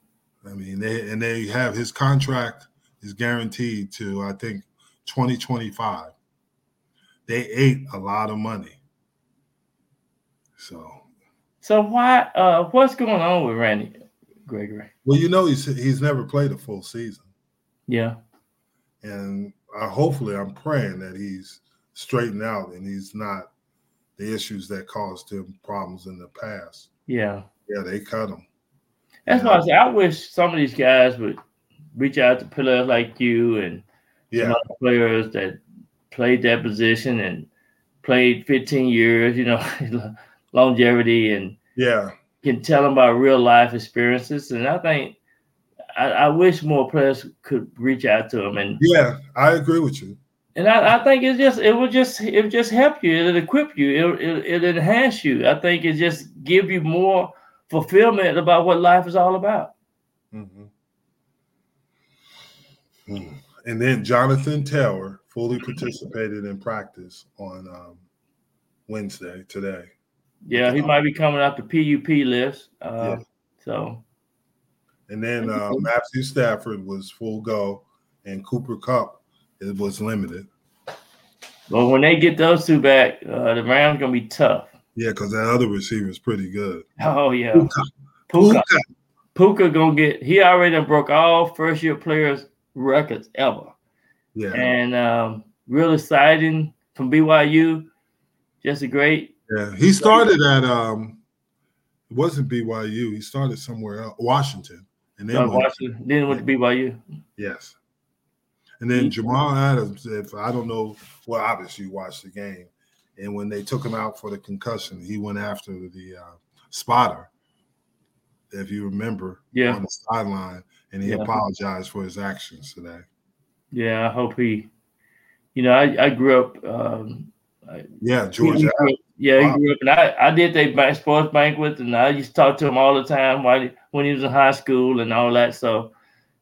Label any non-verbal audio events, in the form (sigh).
I mean, they and they have his contract is guaranteed to I think 2025. They ate a lot of money. So So why uh what's going on with Randy Gregory? Well, you know he's he's never played a full season. Yeah. And I, hopefully I'm praying that he's straightened out and he's not the issues that caused him problems in the past. Yeah. Yeah, they cut him. That's why I say I wish some of these guys would reach out to players like you and yeah. players that played that position and played 15 years, you know, (laughs) longevity and yeah, can tell them about real life experiences. And I think I, I, wish more players could reach out to them. And yeah, I agree with you. And I, I think it's just it will just it will just help you. It'll equip you. It'll, it'll, it'll enhance you. I think it just give you more fulfillment about what life is all about. Mm-hmm. Mm. And then Jonathan Taylor fully participated in practice on um, Wednesday today. Yeah, he might be coming off the PUP list. Uh, yeah. So, and then uh, Matthew Stafford was full go, and Cooper Kupp it was limited. Well, when they get those two back, uh, the Rams gonna be tough. Yeah, because that other receiver is pretty good. Oh yeah, Puka. Puka. Puka. Puka gonna get. He already broke all first year players records ever. Yeah, and um, real exciting from BYU. Just a great. Yeah, he started at um, it wasn't BYU. He started somewhere else, Washington, and then Washington. Then went to BYU. Yes, and then Jamal Adams. If I don't know, well, obviously you watched the game, and when they took him out for the concussion, he went after the uh, spotter. If you remember, yeah, on the sideline, and he yeah. apologized for his actions today. Yeah, I hope he. You know, I, I grew up. Um, yeah, Georgia. Yeah, wow. he grew up, and I, I did the sports banquet, and I used to talk to him all the time while when he was in high school and all that. So